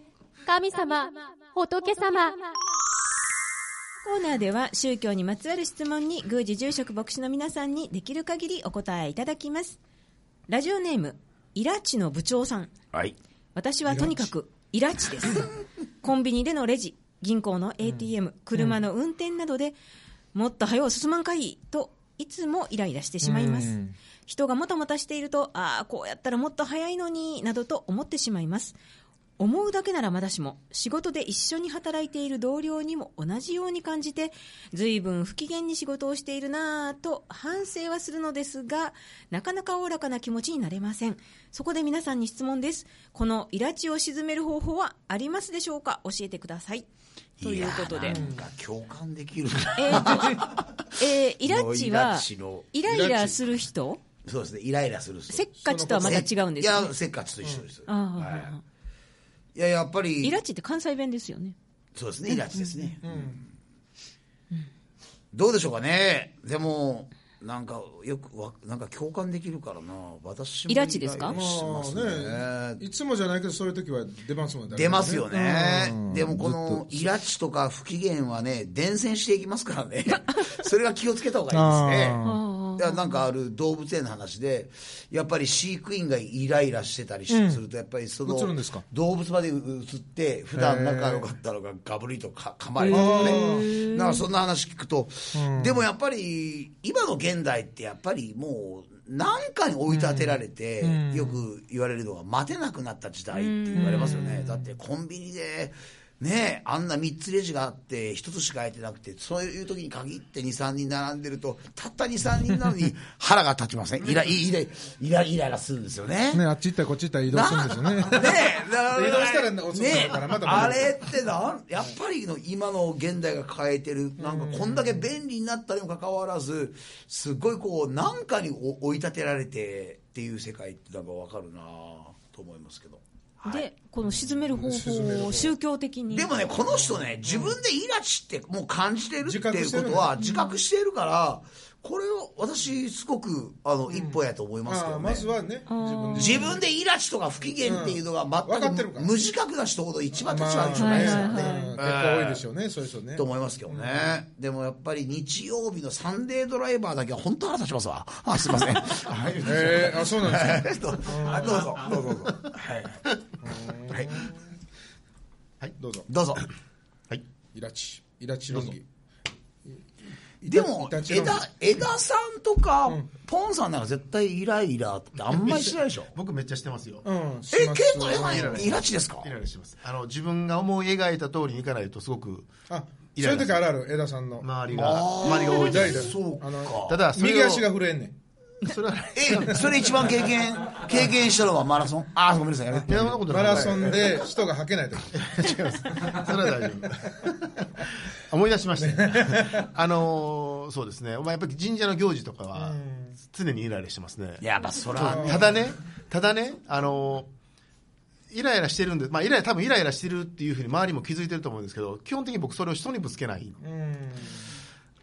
神様、仏様。コーナーでは宗教にまつわる質問に宮司住職牧師の皆さんにできる限りお答えいただきますラジオネームイラチの部長さんはい。私はとにかくイラチです コンビニでのレジ銀行の ATM、車の運転などでもっと早う進まんかいといつもイライラしてしまいます、うん人がもたもたしているとああこうやったらもっと早いのになどと思ってしまいます思うだけならまだしも仕事で一緒に働いている同僚にも同じように感じて随分不機嫌に仕事をしているなぁと反省はするのですがなかなかおおらかな気持ちになれませんそこで皆さんに質問ですこのイラチを鎮める方法はありますでしょうか教えてくださいということでやなんか共感できる。えーとえーイラチイラはチのイライラする人そうですね、イライラする人。せっかちとはまた違うんですよ、いねや、せっかちと一緒です。ああはいはいははいいや、やっぱり、イラチって関西弁ですよね。そうですね、イラチですね。うんどうでしょうかね。でも、なんか、よくわ、なんか共感できるからな。私もイラチですかイライラしてますまあねね、。いつもじゃないけど、そういう時は出ますもんね。出ますよねうん。でもこのイラチとか不機嫌はね、伝染していきますからね。 それは気をつけた方がいいですあね。いやなんかある動物園の話で、やっぱり飼育員がイライラしてたりしすると、やっぱりその映るんですか動物まで映って、普段仲良かったのがガブリとか噛まれたとかね、なんかそんな話聞くと、でもやっぱり、今の現代って、やっぱりもう、なんかに追い立てられて、うんよく言われるのが待てなくなった時代って言われますよね、だってコンビニで、ねえ、あんな3つレジがあって1つしか空いてなくてそういう時に限って23人並んでるとたった23人なのに腹が立ちませんイライライライライラするんですよね。ね、あっち行ったりこっち行ったり移動するん ですよね。ねえ、だ から移動したらね遅くなるからまだまだあれってなん、やっぱりの今の現代が変えてる、なんかこんだけ便利になったにもかかわらず、すごいこう、なんかにお追い立てられてっていう世界ってなんかわかるなと思いますけど。でこの沈める方法を宗教的にでもね、この人ね、自分でイラチってもう感じてるって自覚いうしてることは自覚しているから、これを私、すごく、あの、一歩やと思いますけまどあ、ね。まずはね、自分で。自分でイラチとか不機嫌っていうのが分かって全るくから無自覚な人ほど一番立ち悪いじゃまなあいねですはかいねうん結構多いはいはい。でしょうね、そういう人ねと。思いますけどね、でもやっぱり日曜日のサンデードライバーだけは本当腹立ちますわあすいませんはいえー、あ、そうなんですか。えっとあどうぞどうぞどうぞはい、はい、はい、どうぞ。どうぞはい。イラチ、イラチ論議。でもイタチ江論議田江田さんとか、ポンさんなんか絶対イライラってあんまりしないでしょ僕めっちゃしてますよ。うん、しえます結構江イ田ラさイラんイラチですかイライラしてます。あの、自分が思い描いた通りにいかないとすごくあ、イそラういイラうす時るあるある、枝さんの。周りが、周りが多い代で々す。そうかあのただ、それを右足が震えんねん。そ れは、えそれ一番経験経験したのはマラソンあごめんなさいやめいてやそんなことなマいラソンで人が吐けない時。違います。それは大丈夫。 思い出しましたね。あのーそうですね。まあ、やっぱり神社の行事とかは常にイライラしてますね。やっぱそらねただね、ただね、あのーイライラしてるんで、まあ、イライラ、多分イライラしてるっていうふうに周りも気づいてると思うんですけど、基本的に僕それを人にぶつけない。うん。